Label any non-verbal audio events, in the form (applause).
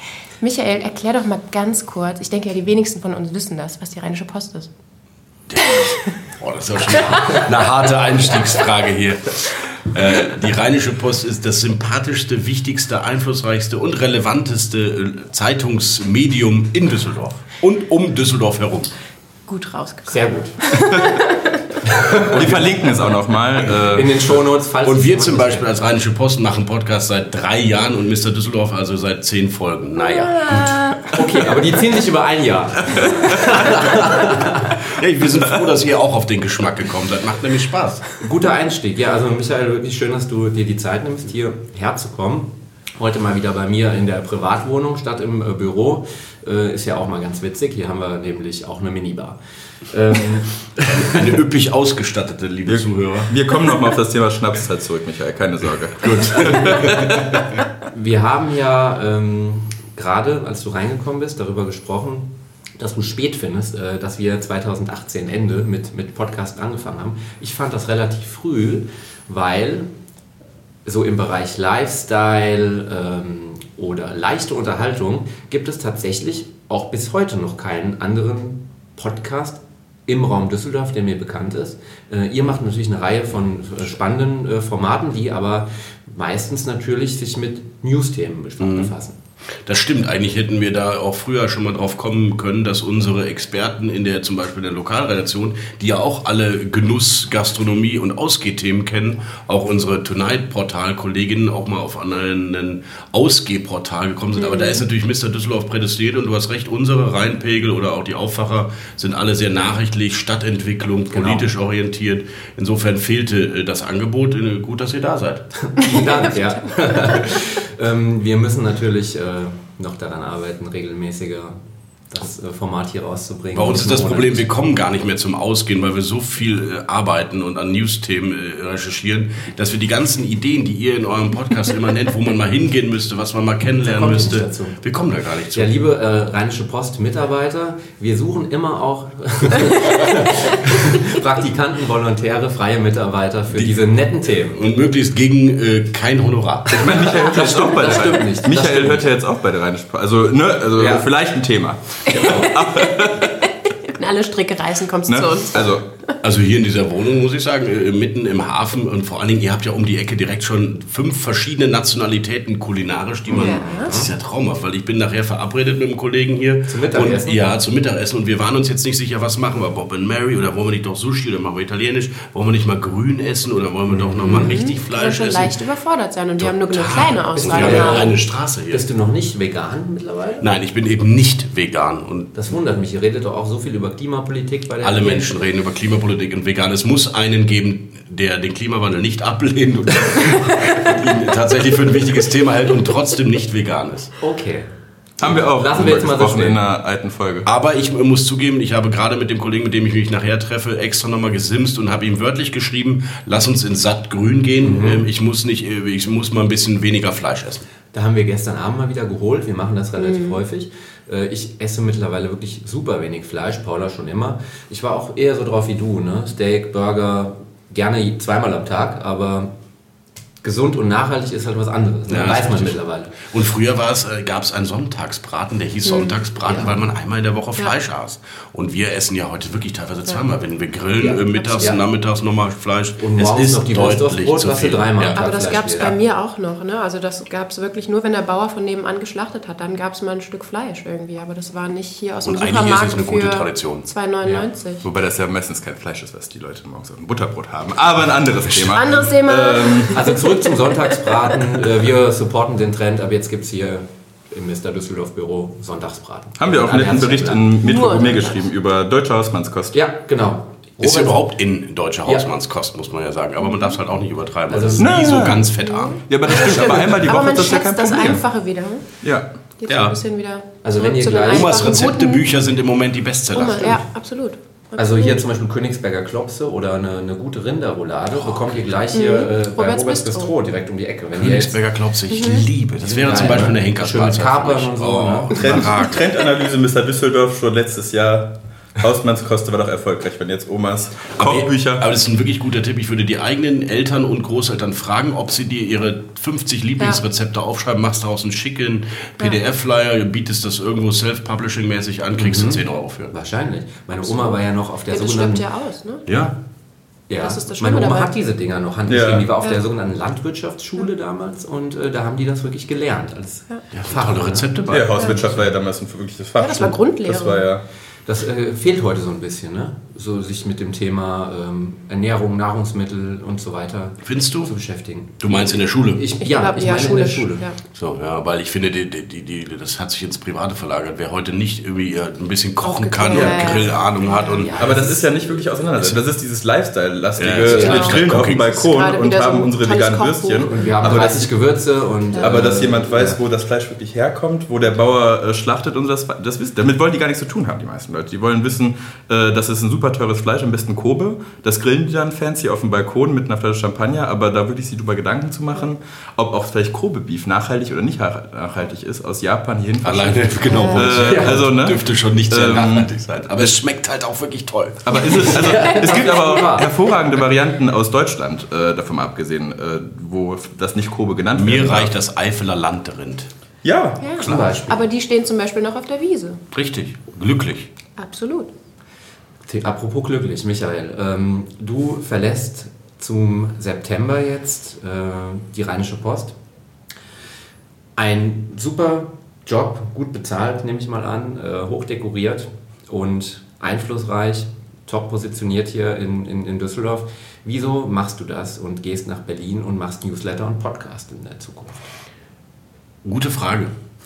Michael, erklär doch mal ganz kurz, ich denke ja, die wenigsten von uns wissen das, was die Rheinische Post ist. (laughs) Oh, das ist ja schon eine harte Einstiegsfrage hier. Äh, die Rheinische Post ist das sympathischste, wichtigste, einflussreichste und relevanteste äh, Zeitungsmedium in Düsseldorf und um Düsseldorf herum. Gut rausgekommen. Sehr gut. (laughs) Wir verlinken es auch nochmal. In den Shownotes, falls Und wir zum Beispiel als Rheinische Post machen Podcast seit drei Jahren und Mr. Düsseldorf also seit zehn Folgen. Naja. kennt. Okay, aber die ziehen sich über ein Jahr. (laughs) Ja, wir sind froh, dass ihr auch auf den Geschmack gekommen seid. Macht nämlich Spaß. Guter Einstieg. Ja, also Michael, wirklich schön, dass du dir die Zeit nimmst, hier herzukommen. Heute mal wieder bei mir in der Privatwohnung statt im äh, Büro. Äh, ist ja auch mal ganz witzig. Hier haben wir nämlich auch eine Minibar. Ähm, (laughs) Eine üppig ausgestattete, liebe Zuhörer. Wir kommen nochmal auf das Thema Schnapszeit zurück, Michael, keine Sorge. Gut. wir haben ja ähm, gerade, als du reingekommen bist, darüber gesprochen, dass du spät findest, äh, dass wir 2018 Ende mit, mit Podcast angefangen haben. Ich fand das relativ früh, weil so im Bereich Lifestyle ähm, oder leichte Unterhaltung gibt es tatsächlich auch bis heute noch keinen anderen Podcast im Raum Düsseldorf, der mir bekannt ist. Äh, ihr macht natürlich eine Reihe von äh, spannenden äh, Formaten, die aber meistens natürlich sich mit News-Themen befassen. Das stimmt. Eigentlich hätten wir da auch früher schon mal drauf kommen können, dass unsere Experten in der zum Beispiel der Lokalredaktion, die ja auch alle Genuss, Gastronomie und Ausgehthemen kennen, auch unsere Tonight-Portal-Kolleginnen auch mal auf einen Ausgehportal gekommen sind. Aber da ist natürlich Mr. Düsseldorf prädestiniert und du hast recht, unsere Rheinpegel oder auch die Aufwacher sind alle sehr nachrichtlich, Stadtentwicklung, politisch orientiert. Insofern fehlte äh, das Angebot. Äh, Gut, dass ihr da seid. (laughs) Vielen Dank, ja. (laughs) ähm, wir müssen natürlich äh, noch daran arbeiten, regelmäßiger das äh, Format hier rauszubringen. Bei uns ist das Monat. Problem, wir kommen gar nicht mehr zum Ausgehen, weil wir so viel äh, arbeiten und an News-Themen äh, recherchieren, dass wir die ganzen Ideen, die ihr in eurem Podcast immer nennt, wo man mal hingehen müsste, was man mal kennenlernen müsste, wir kommen da gar nicht zu. Ja, liebe äh, Rheinische Post Mitarbeiter, wir suchen immer auch (laughs) (laughs) Praktikanten, Volontäre, freie Mitarbeiter für diese netten Themen. Und möglichst gegen äh, kein Honorar. Ich meine, Michael hört ja Das auch bei der stimmt nicht. Das Michael hört ja jetzt auch bei der Rheinischen Post. Also, ne, also Ja. vielleicht ein Thema. Wenn (laughs) alle Stricke reißen, kommst du Ne? zu uns. Also, Also hier in dieser Wohnung, muss ich sagen, äh, mitten im Hafen und vor allen Dingen, ihr habt ja um die Ecke direkt schon fünf verschiedene Nationalitäten kulinarisch, die man, Ja. das ist ja traumhaft, weil ich bin nachher verabredet mit einem Kollegen hier. Zum Mittagessen? Und, ja, zum Mittagessen und wir waren uns jetzt nicht sicher, was machen wir, Bob and Mary oder wollen wir nicht doch Sushi oder machen wir Italienisch, wollen wir nicht mal grün essen oder wollen wir doch noch mal richtig Fleisch schon essen? leicht überfordert sein und wir haben nur eine Total. kleine Auswahl. Wir haben ja eine Straße hier. Bist du noch nicht vegan mittlerweile? Nein, ich bin eben nicht vegan und Das wundert mich. Ihr redet doch auch so viel über Klimapolitik bei der alle AG. Menschen reden über Klimapolitik und vegan. Es muss einen geben, der den Klimawandel nicht ablehnt und (laughs) ihn tatsächlich für ein wichtiges Thema hält und trotzdem nicht vegan ist. Okay. haben wir auch Lassen wir jetzt mal so stehen. in einer alten Folge. Aber ich muss zugeben, ich habe gerade mit dem Kollegen, mit dem ich mich nachher treffe, extra nochmal gesimst und habe ihm wörtlich geschrieben, lass uns in satt grün gehen. Ähm, Ich muss nicht, äh, ich muss mal ein bisschen weniger Fleisch essen. Da haben wir gestern Abend mal wieder geholt. Wir machen das relativ häufig. Äh, Ich esse mittlerweile wirklich super wenig Fleisch, Paula schon immer. Ich war auch eher so drauf wie du, ne? Steak, Burger, gerne zweimal am Tag, aber gesund und nachhaltig ist halt was anderes. Ne? Ja, Weiß man richtig. mittlerweile. Und früher war es, äh, gab es einen Sonntagsbraten, der hieß Sonntagsbraten, Ja. weil man einmal in der Woche Fleisch aß. Und wir essen ja heute wirklich teilweise zweimal. Wenn wir grillen, Ja. äh, mittags, Ja. nachmittags nochmal Fleisch. Und morgens noch die Wurst aufs Brot, zu viel. dreimal Ja. Aber das gab es bei ja. mir auch noch. Ne? Also das gab es wirklich nur, wenn der Bauer von nebenan geschlachtet hat. Dann gab es mal ein Stück Fleisch irgendwie. Aber das war nicht hier aus dem Und eigentlich ist es Supermarkt eine gute für Tradition. 2,99. Wobei das ja meistens kein Fleisch ist, was die Leute morgens auf dem Butterbrot haben. Aber ein anderes (laughs) Thema. Anderes Thema. Also zurück zum Sonntagsbraten. Äh, Wir supporten den Trend, aber jetzt gibt es hier im Mr. Düsseldorf Büro Sonntagsbraten. Haben wir auch einen netten Bericht in Metro Gourmet geschrieben über deutsche Hausmannskost. Ja, genau. Ist ja überhaupt in deutscher Hausmannskost, muss man ja sagen. Aber man darf es halt auch nicht übertreiben. Also das ist nie so ganz fettarm. Ja, aber das stimmt. Aber einmal die Aber Woche man ist das ja kein schätzt das Problem. Einfache wieder. Hm? Ja. Geht Ja. ein bisschen wieder Also zurück wenn ihr gleich- Omas Rezeptebücher sind im Moment die Bestseller. Oma, ja, absolut. Also hier zum Beispiel Königsberger Klopse oder eine, eine gute Rinderroulade bekommt ihr gleich hier äh, bei Roberts Roberts Bistro. Direkt um die Ecke. Wenn Königsberger Klopse, ich liebe. Das wäre zum Geil, Beispiel ne? eine Schön mit. Kapern und so, Oh, Trend, überragend. Trendanalyse Mr. Düsseldorf schon letztes Jahr. Hausmannskoste war doch erfolgreich, wenn jetzt Omas Kochbücher. Aber das ist ein wirklich guter Tipp. Ich würde die eigenen Eltern und Großeltern fragen, ob sie dir ihre 50 Lieblingsrezepte aufschreiben, machst daraus einen schicken PDF-Flyer, bietest das irgendwo self-publishing-mäßig an, kriegst du 10 Euro für. Wahrscheinlich. Meine Oma war ja noch auf der Ja, das sogenannten. stimmt ja aus, ne? ja. Ja, Das ist das meine Schlimme Oma dabei. hat diese Dinger noch handgeschrieben. Ja. Die war auf Ja. der sogenannten Landwirtschaftsschule damals und äh, da haben die das wirklich gelernt als Fach, Tolle ne? Rezepte bei. ja, Hauswirtschaft war ja damals ein wirkliches Fach. Ja, das war Grundlehre. Das war ja. Das äh, fehlt heute so ein bisschen, ne? So sich mit dem Thema ähm, Ernährung, Nahrungsmittel und so weiter Findest du? zu beschäftigen. Du meinst in der Schule? Ich, Ich ja, glaub, ich ja, meine Schule. in der Schule. Ja. So, ja, weil ich finde, die, die, die, das hat sich ins Private verlagert. Wer heute nicht irgendwie äh, ein bisschen kochen kann und Aufgeklärt. Grillahnung hat und Aber das ist ja nicht wirklich auseinandersetzen. Das ist dieses Lifestyle-lastige. Ja, ist wir genau. grillen auf dem Balkon und so haben unsere veganen. Würstchen. Und wir haben aber, 30 das, Gewürze und. aber äh, dass jemand weiß, ja. wo das Fleisch wirklich herkommt, wo der Bauer äh, schlachtet und das, das wissen. Damit wollen die gar nichts zu tun haben, die meisten Leute. Die wollen wissen, äh, das ist ein super teures Fleisch, am besten Kobe. Das grillen die dann fancy auf dem Balkon mit einer Flasche Champagner, aber da würde ich sich drüber Gedanken zu machen, ob auch vielleicht Kobe-Beef nachhaltig oder nicht nachhaltig ist, aus Japan hierhin alleine, genau, Äh, (laughs) also, ne? dürfte schon nicht sehr Ähm, nachhaltig sein. Aber es schmeckt halt auch wirklich toll. Aber ist es, also, (laughs) es gibt aber auch hervorragende Varianten aus Deutschland, äh, davon abgesehen, äh, wo das nicht Kobe genannt wird. Mir reicht das Eifeler Landrind. Ja, Ja. Beispiel. Aber die stehen zum Beispiel noch auf der Wiese. Richtig, glücklich. Absolut. Apropos glücklich, Michael. Ähm, du verlässt zum September jetzt äh, die Rheinische Post. Ein super Job, gut bezahlt, nehme ich mal an, äh, hochdekoriert und einflussreich, top positioniert hier in, in, in Düsseldorf. Wieso machst du das und gehst nach Berlin und machst Newsletter und Podcast in der Zukunft? Gute Frage.